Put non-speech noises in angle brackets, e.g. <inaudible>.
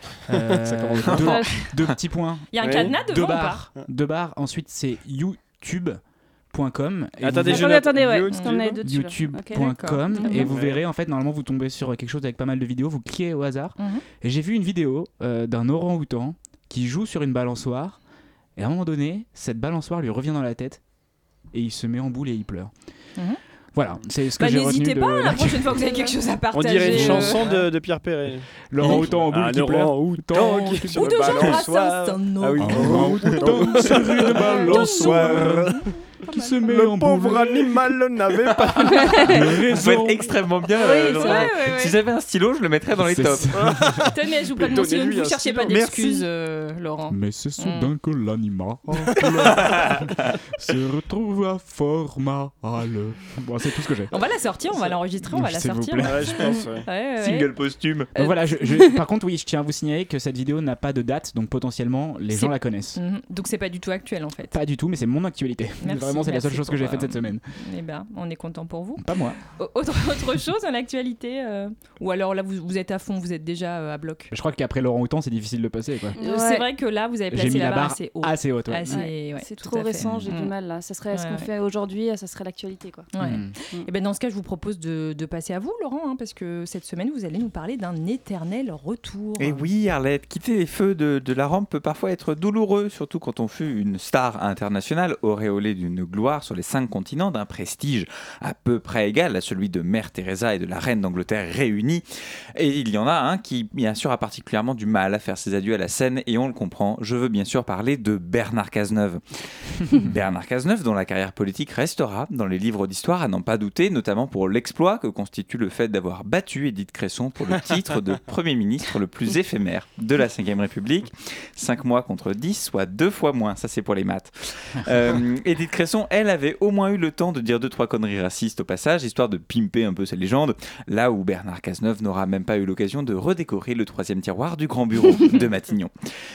Ça euh, commence bien. deux, deux petits points, Il y a un Oui. cadenas deux devant ou pas barres, deux barres. Ensuite, c'est youtube.com. et Attendez, vous- je Attendez, note attendez, ouais, YouTube. parce qu'on a deux dessus, là. Ok. youtube.com d'accord. et vous Mhm. verrez en fait normalement vous tombez sur quelque chose avec pas mal de vidéos vous cliquez au hasard Mhm. et j'ai vu une vidéo euh, d'un orang-outan qui joue sur une balançoire et à un moment donné cette balançoire lui revient dans la tête et il se met en boule et il pleure Mhm. voilà c'est ce que Bah, j'ai retenu N'hésitez de pas, la prochaine fois que vous avez quelque chose à On partager. dirait une euh, chanson de, de Pierre Perret. l'orang-outan en boule Un qui pleure orang-outan qui- sur Ou le de Jean balançoire. Brassens. non. Ah oui. Orang-outan sur une balançoire qui se met en Le pauvre boule animal n'avait <laughs> pas Vous faites extrêmement bien. euh, Oui, c'est Laurent. vrai, ouais, ouais. Si j'avais un stylo, je le mettrais dans les C'est tops. Tenez, je vous prête mon Donnez-lui stylo, ne un vous cherchez stylo. pas d'excuses, euh, Laurent. <laughs> Mais c'est soudain que l'animal <laughs> se retrouve à formal. Bon, c'est tout ce que j'ai. On va la sortir, on va l'enregistrer, on va la S'il vous sortir. plaît. Ouais, je pense. ouais. Ouais, ouais, ouais. Single posthume. Donc Euh, voilà, je- <laughs> je- par contre, oui, je tiens à vous signaler que cette vidéo n'a pas de date, donc potentiellement les C'est- gens la connaissent. Mhm. Donc c'est pas du tout actuel en fait. Pas du tout, mais c'est mon actualité. Merci, <laughs> Vraiment, c'est la seule merci chose que j'ai pour, faite cette euh, semaine. Eh ben, on est content pour vous. Pas moi. Au- Autre, <laughs> autre chose dans l'actualité euh, Ou alors là, vous, vous êtes à fond, vous êtes déjà euh, à bloc. Je crois qu'après Laurent Houtan, c'est difficile de passer. quoi. Euh, Ouais. C'est vrai que là, vous avez J'ai placé mis la la barre barre assez haut. assez haute. ouais. Assez- Ouais. ouais, C'est tout trop à fait. récent, j'ai Mm. du mal là. Ça serait ce Ouais, qu'on ouais. fait aujourd'hui, euh, ça serait l'actualité quoi. Ouais. Mm. Et ben dans ce cas, je vous propose de, de passer à vous, Laurent, hein, parce que cette semaine, vous allez nous parler d'un éternel retour. Et oui, Arlette, quitter les feux de, de la rampe peut parfois être douloureux, surtout quand on fut une star internationale auréolée d'une gloire sur les cinq continents, d'un prestige à peu près égal à celui de Mère Teresa et de la Reine d'Angleterre réunies. Et il y en a un qui, bien sûr, a particulièrement du mal à faire ses adieux à la scène, et on le comprend. Je veux bien sûr parler de Bernard Cazeneuve. Bernard Cazeneuve, dont la carrière politique restera dans les livres d'histoire, à n'en pas douter, notamment pour l'exploit que constitue le fait d'avoir battu Édith Cresson pour le titre de Premier ministre le plus éphémère de la Ve République. 5 mois contre 10, soit deux fois moins. Ça, c'est pour les maths. Euh, Édith Cresson, elle avait au moins eu le temps de dire deux trois conneries racistes au passage, histoire de pimper un peu sa légende, là où Bernard Cazeneuve n'aura même pas eu l'occasion de redécorer le troisième tiroir du grand bureau de Matignon.